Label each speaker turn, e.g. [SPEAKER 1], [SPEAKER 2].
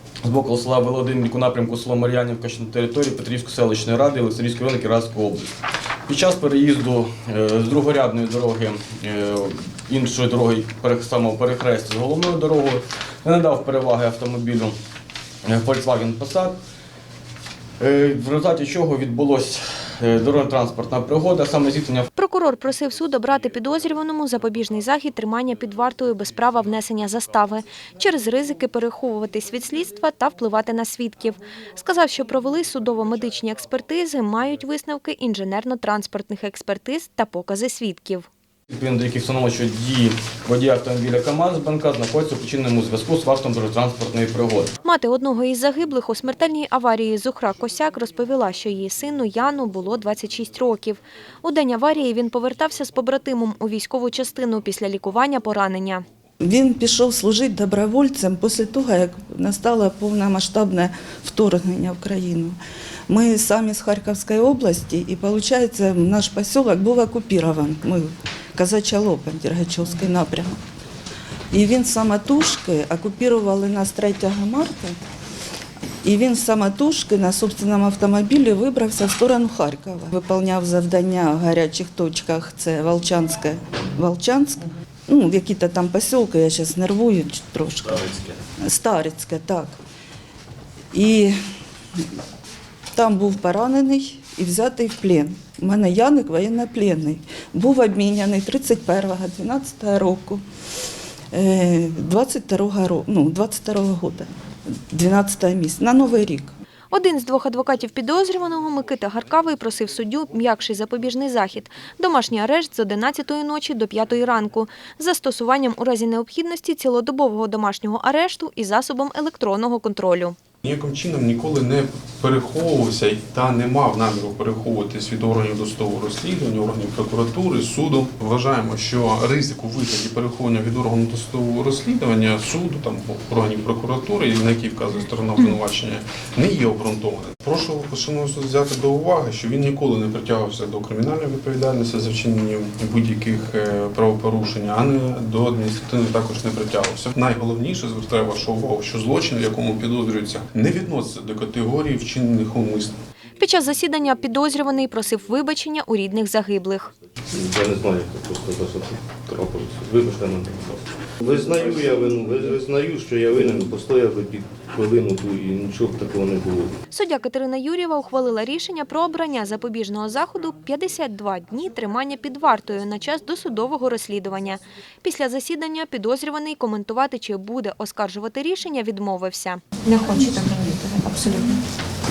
[SPEAKER 1] з боку села Володимирік у напрямку село Мар'янівка, що на території Петрівської селищної ради Олександрійської району Кіровоградської області. Під час переїзду е, з другорядної дороги е, іншої дороги самого перехрестя з головною дорогою не надав переваги автомобілю Volkswagen Passat. Е, В результаті чого відбулася дорожньо-транспортна пригода, саме зіткнення
[SPEAKER 2] Прокурор просив суд обрати підозрюваному запобіжний захід тримання під вартою без права внесення застави через ризики переховуватись від слідства та впливати на свідків. Сказав, що провели судово-медичні експертизи, мають висновки інженерно-транспортних експертиз та покази свідків.
[SPEAKER 1] Відповідно до яких встановлено, що дії водія автомобіля КАМАЗ БНК знаходяться у причинному зв'язку з фактом дорожньо-транспортної пригоди.
[SPEAKER 2] Мати одного із загиблих у смертельній аварії Зухра Косяк розповіла, що її сину Яну було 26 років. У день аварії він повертався з побратимом у військову частину після лікування поранення.
[SPEAKER 3] Він пішов служити добровольцем після того, як настало повномасштабне вторгнення в країну. Ми самі з Харківської області, і виходить, наш поселок був окупований. Ми Казача Лопань, Дергачовський напрямок. І він самотужки окупували нас 3 марта. І він самотужки на собственному автомобілі вибрався в сторону Харкова. Виповняв завдання в гарячих точках, це Волчанське, Волчанськ. Ну, які-то там поселки, я зараз нервую трошки. Старицьке. Старицьке, так. І там був поранений і взятий в плен. У мене Яник воєннопленний. Був обміняний 31-го, 12 року, е, 22-го року, ну, 22-го года, 12 місяць, на Новий рік.
[SPEAKER 2] Один з двох адвокатів підозрюваного Микита Гаркавий просив суддю м'якший запобіжний захід – домашній арешт з 11 ночі до 5 ранку з застосуванням у разі необхідності цілодобового домашнього арешту і засобом електронного контролю.
[SPEAKER 4] Ніяким чином ніколи не переховувався та не мав наміру переховуватись від органів досудового розслідування, органів прокуратури, суду. Вважаємо, що ризик у вигляді переховування від органу досудового розслідування суду, там органів прокуратури, на які вказує сторона обвинувачення, не є обґрунтованим. Прошу шановний суд взяти до уваги, що він ніколи не притягувався до кримінальної відповідальності за вчинення будь-яких е, правопорушень, а не до адміністративної також не притягувався. Найголовніше звертаю вашу увагу, що злочин, в якому підозрюється, не відноситься до категорії вчинених умисно.
[SPEAKER 2] Під час засідання підозрюваний просив вибачення у рідних загиблих.
[SPEAKER 5] Я не знаю, як це просто просто трапилося. Вибачте мене. будь. Визнаю я вину, ви- визнаю, що я винен, постояв би під хвилину ту і нічого б такого не було.
[SPEAKER 2] Суддя Катерина Юрєва ухвалила рішення про обрання запобіжного заходу 52 дні тримання під вартою на час досудового розслідування. Після засідання підозрюваний коментувати, чи буде оскаржувати рішення, відмовився.
[SPEAKER 6] Не хочете говорити, абсолютно.